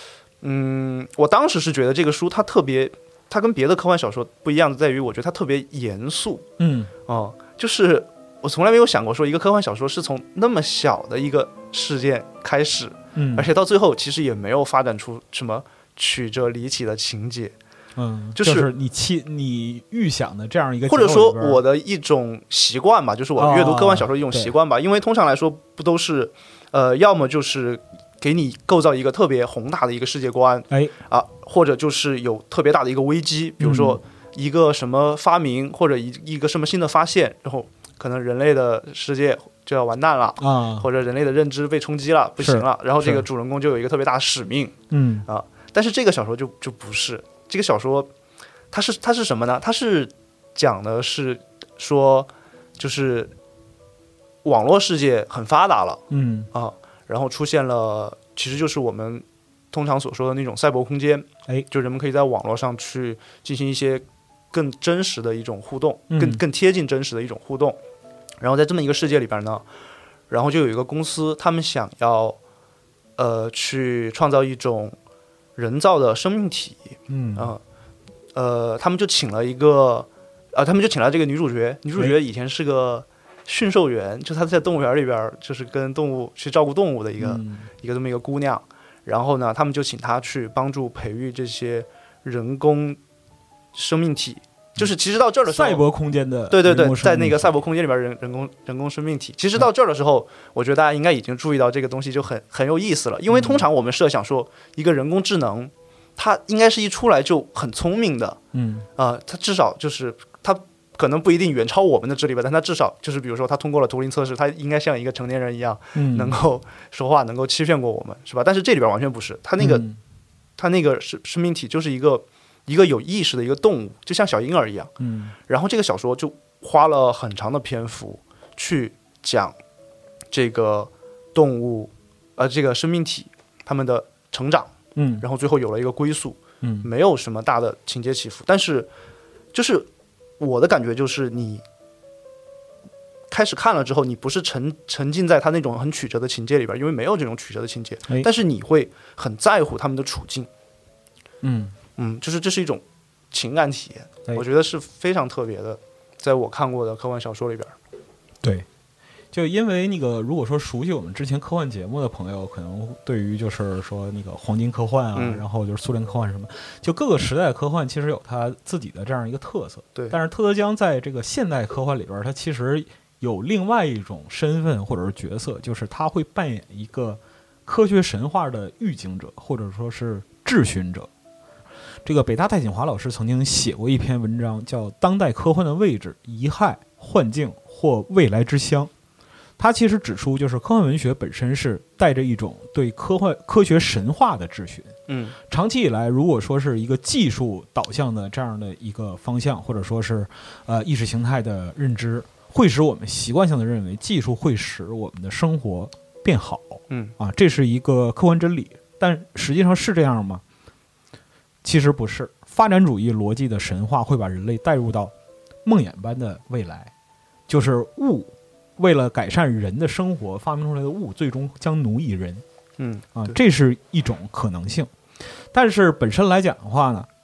嗯，我当时是觉得这个书它特别，它跟别的科幻小说不一样，在于我觉得它特别严肃嗯啊、就是。我从来没有想过说一个科幻小说是从那么小的一个事件开始，嗯，而且到最后其实也没有发展出什么曲折离奇的情节，嗯，就就是你期你预想的这样一个结或构里者边儿，说我的一种习惯吧，就是我阅读科幻小说的一种哦对习惯吧，因为通常来说不都是，呃，要么就是给你构造一个特别宏大的一个世界观哎啊，或者就是有特别大的一个危机，比如说嗯一个什么发明或者一一个什么新的发现，然后可能人类的世界就要完蛋了。啊，或者人类的认知被冲击了，不行是了，然后这是个主人公就有一个特别大的使命，嗯但是这个小说就就不是，这个小说它是它是什么呢？它是讲的是说，就是网络世界很发达了嗯啊，然后出现了，其实就是我们通常所说的那种赛博空间，哎，就人们可以在网络上去进行一些更真实的一种互动，嗯更更贴近真实的一种互动。然后在这么一个世界里边呢，然后就有一个公司，他们想要呃去创造一种人造的生命体嗯啊、呃，他们就请了一个呃，他们就请了这个女主角，女主哎角以前是个。驯兽员就她在动物园里边儿，就是跟动物去照顾动物的一个、嗯一个这么一个姑娘，然后呢，他们就请她去帮助培育这些人工生命体，就是其实到这儿的时候，赛博空间的对对对人，工生在那命嗯个赛博空间里边人人工人工生命体，其实到这儿的时候，我觉得大家应该已经注意到这个东西就很很有意思了，因嗯为通常我们设想说一个人工智能，它应该是一出来就很聪明的，嗯啊，它至少就是它可能不一定远超我们的智力吧，但它至少就是比如说它通过了图灵测试，它应该像一个成年人一样。嗯能够说话，能够欺骗过我们，是吧？但是这里边完全不是，他那个、嗯他那个生生命体就是一个一个有意识的一个动物，就像小婴儿一样。嗯然后这个小说就花了很长的篇幅去讲这个动物，呃，这个生命体它们的成长，嗯然后最后有了一个归宿，嗯没有什么大的情节起伏。但是，就是我的感觉就是你。开始看了之后，你不是沉沉浸在他那种很曲折的情节里边，因为没有这种曲折的情节，哎但是你会很在乎他们的处境，嗯嗯，就是这是一种情感体验，哎我觉得是非常特别的，在我看过的科幻小说里边，对。就因为那个，如果说熟悉我们之前科幻节目的朋友，可能对于就是说那个黄金科幻啊，嗯然后就是苏联科幻什么，就各个时代的科幻其实有它自己的这样一个特色。对但是特德·江在这个现代科幻里边儿，他其实有另外一种身份或者是角色，就是他会扮演一个科学神话的预警者，或者说是质询者。这个北大戴锦华老师曾经写过一篇文章，叫《当代科幻的位置、遗害、幻境或未来之乡》。他其实指出，就是科幻文学本身是带着一种对科幻科学神话的质询。嗯长期以来，如果说是一个技术导向的这样的一个方向，或者说是呃意识形态的认知，会使我们习惯性的认为技术会使我们的生活变好嗯，啊，这是一个客观真理。但实际上是这样吗？其实不是。发展主义逻辑的神话会把人类带入到梦魇般的未来，就是物为了改善人的生活发明出来的物，最终将奴役人。嗯啊，对这是一种可能性。但是本身来讲的话呢，